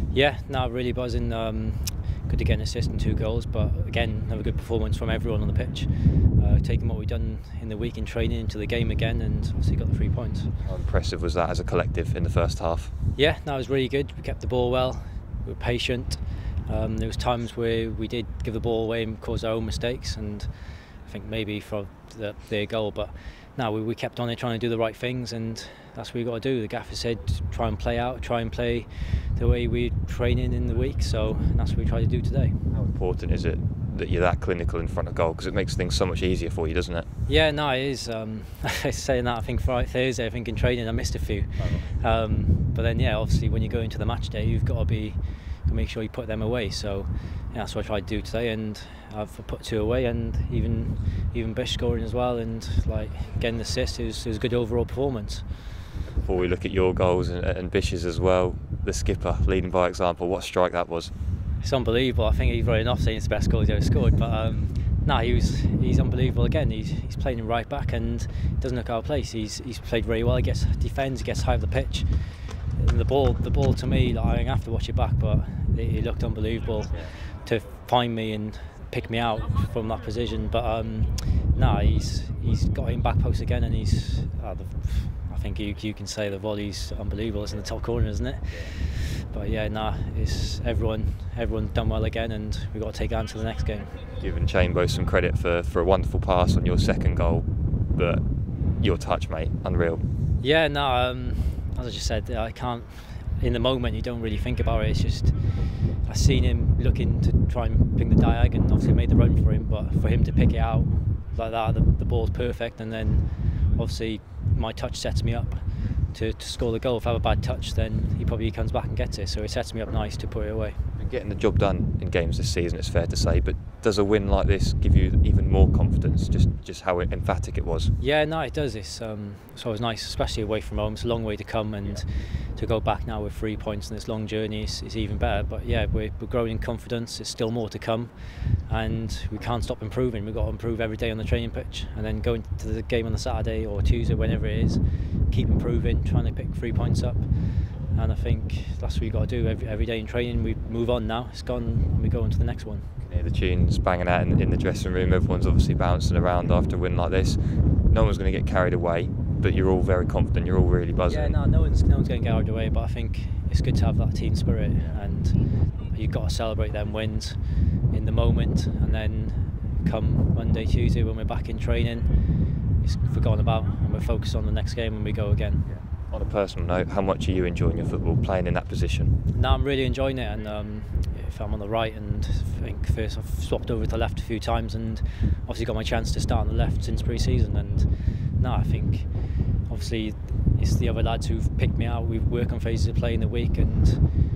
Yeah, no, really buzzing. Um, good to get an assist and two goals, but again, another good performance from everyone on the pitch. Uh, taking what we've done in the week in training into the game again, and obviously got the three points. How impressive was that as a collective in the first half? Yeah, that was really good. We kept the ball well. We were patient. Um, there was times where we did give the ball away and cause our own mistakes, and think maybe for the, their goal, but now we, we kept on there trying to do the right things, and that's what we got to do. The gaffer said try and play out, try and play the way we're training in the week, so that's what we try to do today. How important is it that you're that clinical in front of goal? Because it makes things so much easier for you, doesn't it? Yeah, no, it is. Um, saying that, I think Friday, Thursday, I think in training I missed a few. Um, but then, yeah, obviously when you go into the match day, you've got to be make sure you put them away. So yeah, that's what I tried to do today, and I've put two away, and even even Bish scoring as well, and like getting the assist. It was, it was a good overall performance. Before we look at your goals and, and Bish's as well, the skipper leading by example. What strike that was! It's unbelievable. I think he's running off saying it's the best goal he's ever scored, but. Um, no, he was he's unbelievable again. He's he's playing right back and doesn't look out of place. He's he's played very well. He gets defends, he gets high up the pitch. And the ball the ball to me, like, I have to watch it back, but it, it looked unbelievable to find me and pick me out from that position. But um, no, he's he's got him back post again, and he's. Uh, the, I think you you can say the volley's unbelievable. It's in the top corner, isn't it? But yeah, nah, it's everyone everyone done well again, and we've got to take on to the next game. Giving Chambo some credit for for a wonderful pass on your second goal, but your touch, mate, unreal. Yeah, no, um, as I just said, I can't. In the moment, you don't really think about it. It's just I seen him looking to try and ping the diag, and obviously made the run for him. But for him to pick it out like that, the, the ball's perfect, and then obviously my touch sets me up to, to score the goal. If I have a bad touch, then he probably comes back and gets it. So it sets me up nice to put it away. Getting the job done in games this season, it's fair to say. But does a win like this give you even more confidence? Just just how emphatic it was. Yeah, no, it does. It's um, it's always nice, especially away from home. It's a long way to come, and yeah. to go back now with three points in this long journey is, is even better. But yeah, we're, we're growing in confidence. There's still more to come, and we can't stop improving. We've got to improve every day on the training pitch, and then going to the game on the Saturday or Tuesday, whenever it is, keep improving, trying to pick three points up and I think that's what you've got to do every, every day in training. We move on now, it's gone, and we go on to the next one. Yeah, the tunes banging out in, in, the dressing room, everyone's obviously bouncing around after a win like this. No one's going to get carried away, but you're all very confident, you're all really buzzing. Yeah, no, no one's, no one's getting carried away, but I think it's good to have that team spirit, and you've got to celebrate them wins in the moment, and then come Monday, Tuesday when we're back in training, it's forgotten about, and we're focused on the next game when we go again. Yeah on a personal note, how much are you enjoying your football playing in that position? No, I'm really enjoying it, and um, if I'm on the right, and I think first I've swapped over to the left a few times, and obviously got my chance to start on the left since pre-season, and no, I think obviously it's the other lads who've picked me out. We work on phases of play in the week, and